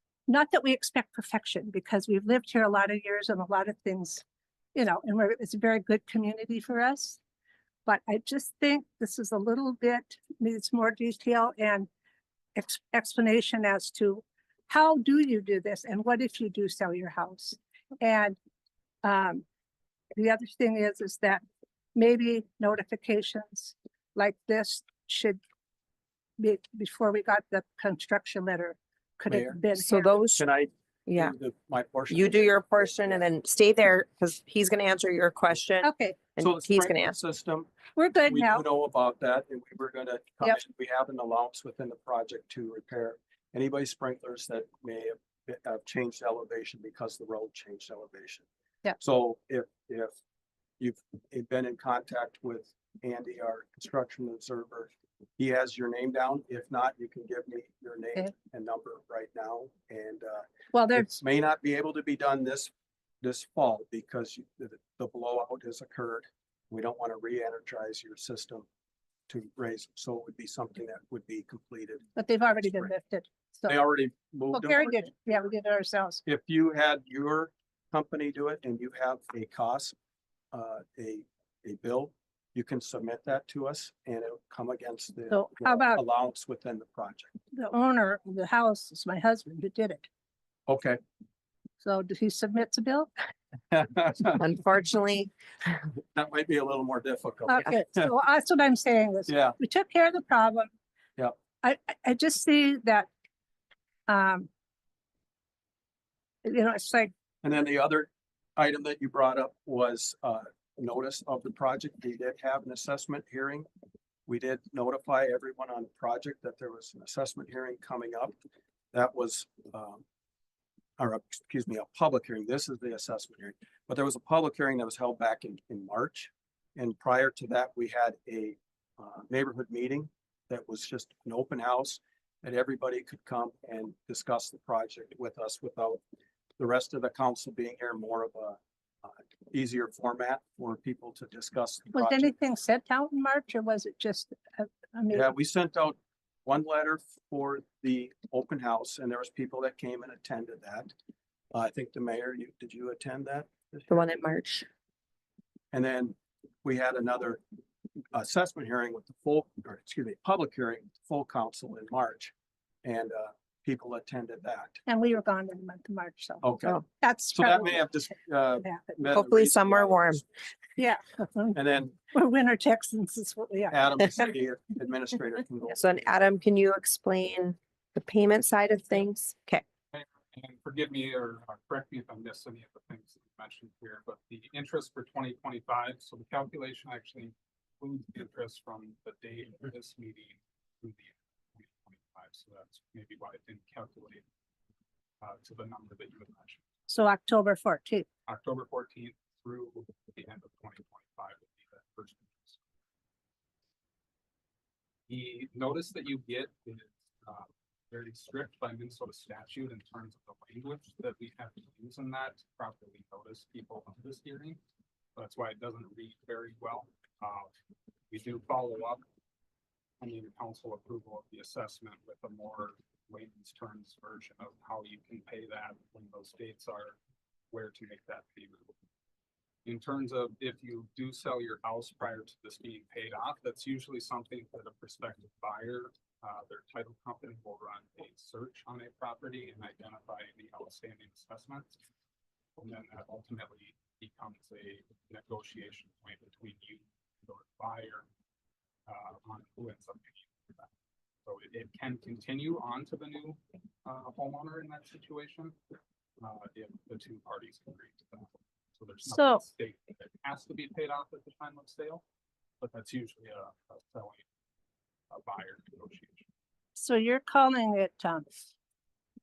not that we expect perfection because we've lived here a lot of years and a lot of things, you know, and we're, it's a very good community for us. But I just think this is a little bit, needs more detail and ex- explanation as to how do you do this and what if you do sell your house? And um, the other thing is, is that maybe notifications like this should be, before we got the construction letter, could Mayor? have been So handled. those, Can I? do yeah, the- My portion. you do your portion and then stay there because he's going to answer your question Okay, and So the he's going to sprinkler answer. System, we're good we now. do know about that and we were gonna, come Yep. in. we have an allowance within the project to repair anybody sprinklers that may have been- have changed elevation because the road changed elevation. Yep. So if, if you've been in contact with Andy, our construction observer, he has your name down. If not, you can give me your name Okay. and number right now and, uh, Well, there's, it may not be able to be done this, this fall because you- the, the blowout has occurred. We don't want to re-energize your system to raise, so it would be something that would be completed. but they've already been Spring. lifted. They So, Oh, already well, moved. them. Gary did, yeah, we did it ourselves. If you had your company do it and you have a cost, uh, a, a bill, you can submit that to us and it'll come against the So the how about- allowance within the project. The owner of the house is my husband who did it. Okay. So did he submit the bill? That Unfortunately, might be a little more difficult. Okay, so that's what I'm saying is, Oh, Yeah, we took care of the problem. Yep. I, I- I just see that, um, you know, it's like, And then the other item that you brought up was uh notice of the project. We did have an assessment hearing. We did notify everyone on the project that there was an assessment hearing coming up. That was um or uh, excuse me, a public hearing. This is the assessment hearing, but there was a public hearing that was held back in in March. And prior to that, we had a uh neighborhood meeting that was just an open house that everybody could come and discuss the project with us without the rest of the council being here more of a uh, easier format for people to discuss. the was project. anything sent out in March or was it just, uh, I mean, Yeah, we sent out one letter for the open house and there was people that came and attended that. Uh, I think the mayor, you, did you attend that? the one in March. And then we had another assessment hearing with the full, or excuse me, public hearing, with the full council in March. And uh, people attended that. and we were gone in the month of March, so Okay, Oh, that's. so that probably may have just. uh, what happened. been the Hopefully reason somewhere why it warm. was- Yeah, And then we're winter Texans is what we are. Adam, the city administrator can go. So then Adam, can you explain the payment side of things? Okay, And forgive me or or correct me if I missed any of the things that you mentioned here, but the interest for twenty twenty-five, so the calculation actually includes the interest from the date of this meeting through the twenty twenty-five, so that's maybe why it didn't calculate uh, to the number that you had mentioned, So October fourteenth. October fourteenth through the end of twenty twenty-five would be the first. interest. The notice that you get is uh, very strict by Minnesota statute in terms of the language that we have to use in that to properly notice people of this hearing. That's why it doesn't read very well. Uh, we do follow up. I mean, council approval of the assessment with a more layman's terms version of how you can pay that when those dates are, where to make that payment. In terms of if you do sell your house prior to this being paid off, that's usually something that a prospective buyer uh, their title company will run a search on a property and identify any outstanding assessments. And then that ultimately becomes a negotiation point between you and your buyer. Uh, on who ends up paying for that. So it, it can continue on to the new, uh, homeowner in that situation. Uh, if the two parties agree to that. So there's So- nothing at stake that has to be paid off at the time of sale, but that's usually a, a selling a buyer negotiation. So you're calling it, um,